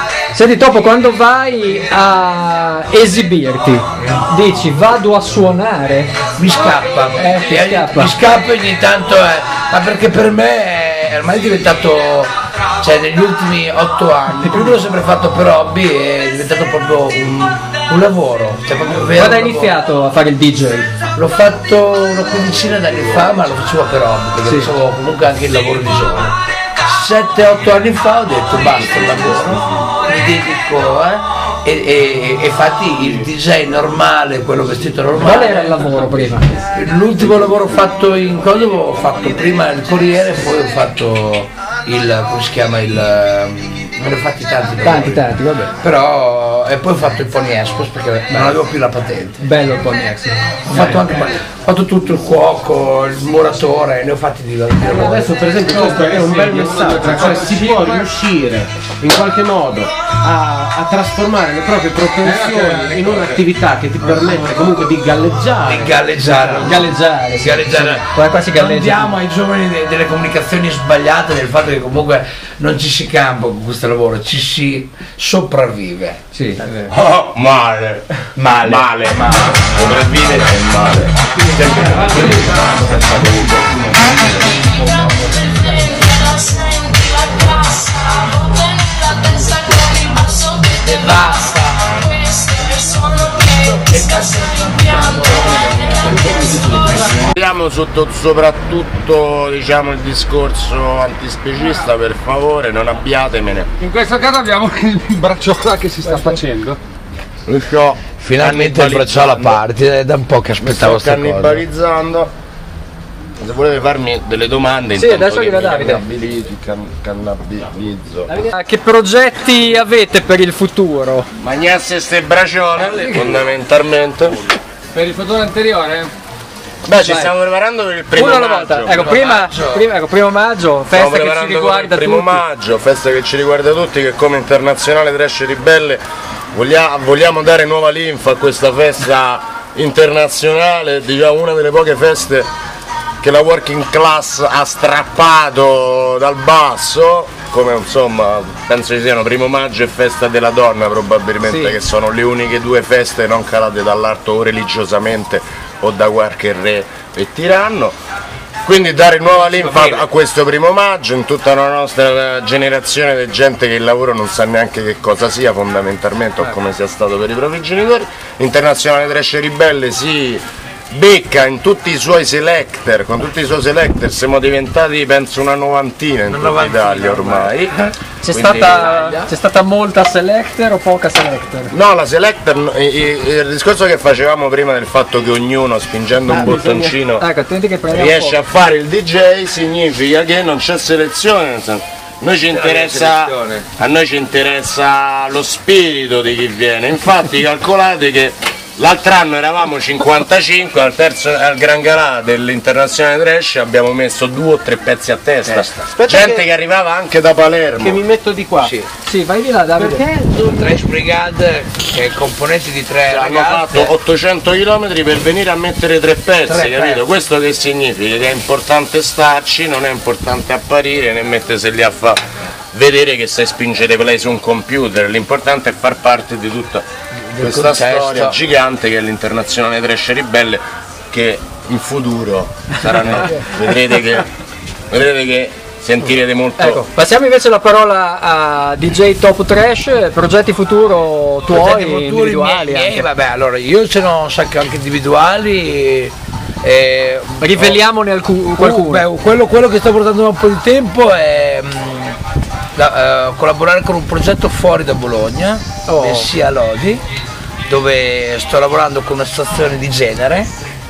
Senti, dopo quando vai a esibirti, dici vado a suonare. mi scappa, Eh, ti Eh, scappa. mi scappa ogni tanto, eh, ma perché per me è ormai è diventato, cioè negli ultimi otto anni, prima l'ho sempre fatto per hobby e è diventato proprio un, un lavoro. Cioè proprio vero Quando hai un lavoro. iniziato a fare il DJ? L'ho fatto una quindicina d'anni fa, ma lo facevo per hobby, perché Sì. facevo comunque anche il lavoro di giorno. 7-8 anni fa ho detto basta il lavoro, mi dedico, eh. E, e- e infatti il DJ normale, quello vestito normale. Qual era il lavoro prima? L'ultimo lavoro fatto in Kosovo ho fatto prima il Corriere, poi ho fatto il. come si chiama il. ehm, ne ho fatti tanti lavori. Tanti, tanti, vabbè. Però. e poi ho fatto il Pony Expos perché non avevo più la patente. Bello il Ponex. Ho fatto anche ho fatto tutto il cuoco, il muratore, ne ho fatti di di lavori. Adesso per esempio questo è un bel messaggio, cioè si può riuscire in qualche modo a, a trasformare le proprie Eh, propensioni in un'attività che ti permette comunque di Di galleggiare. galleggiare. Galleggiare. sì. Galleggiare. Qua, qua si Non galleggia. diamo ai giovani de- delle comunicazioni sbagliate del fatto che comunque non ci si campa con questo lavoro, ci si sopravvive. Sì, è vero. Oh, male. Male. Male, male. Sopravvivere è male. Basta. Andiamo sotto soprattutto diciamo il discorso antispecista, per favore, non abbiatemene. In questo caso abbiamo il bracciola che si sta facendo. Lo sto Finalmente il bracciale a parte, è da un po' che aspettavo Sto sta cosa. cannibalizzando. Se volete farmi delle domande, Sì, intanto adesso che arriva mi Davide. cannabilizzi, can- cannabilizzo. Ah, Che progetti avete per il futuro? Magnasse ste braciole, fondamentalmente. Per il futuro anteriore? Beh, ci stiamo preparando per il primo Uno alla maggio. volta. Ecco, prima, prima, ecco, primo maggio, Stiamo festa che ci preparando riguarda per il primo tutti. maggio, festa che ci riguarda tutti, che come internazionale Trash Ribelle voglia- vogliamo dare nuova linfa a questa festa internazionale, diciamo una delle poche feste che la working class ha strappato dal basso, come insomma penso ci siano primo maggio e festa della donna probabilmente, Sì. che sono le uniche due feste non calate dall'alto o religiosamente o da qualche re e tiranno. Quindi dare nuova linfa a questo primo maggio in tutta la nostra generazione di gente che il lavoro non sa neanche che cosa sia fondamentalmente o come sia stato per i propri genitori. Internazionale Trash Ribelle si becca in tutti i suoi selector, con tutti i suoi selector siamo diventati penso una novantina in tutta Italia ormai. C'è Quindi- stata, c'è stata molta selector o poca selector? No, la selector, no, i- i- il discorso che facevamo prima del fatto che ognuno spingendo un bottoncino Ecco, attenti che prendiamo riesce a fare il DJ significa che non c'è selezione. nel senso, Noi ci interessa, selezione. a noi ci interessa lo spirito di chi viene, infatti calcolate che l'altro anno eravamo 55, al, terzo, al Gran Galà dell'Internazionale Trash abbiamo messo due o tre pezzi a testa, gente che... che- arrivava anche da Palermo. Che mi metto di qua. Sì. Sì, vai di là, Davide. Trash Brigade che è componente di tre Eh, Hanno ragazzi fatto 800 km per venire a mettere tre pezzi, Tre capito? pezzi. Questo che significa? Che è importante starci, non è importante apparire, né mettersi lì a fa vedere che sai spingere play su un computer, l'importante è far parte di tutta questa contesto. storia gigante che è l'internazionale Trash Ribelle che in futuro saranno, vedrete che, vedrete che sentirete molto... Ecco, passiamo invece la parola a DJ Top Trash, progetti futuro tuoi, progetti futuri individuali miei, anche. Eh, vabbè allora io ce n'ho un sacco anche individuali eh, e, Riveliamone alcu- qualcuno. Uh, beh, quello, quello che sto portando da un po' di tempo è mm, la- eh, collaborare con un progetto fuori da Bologna, Oh. Messia Lodi, dove sto lavorando con un'associazione di genere.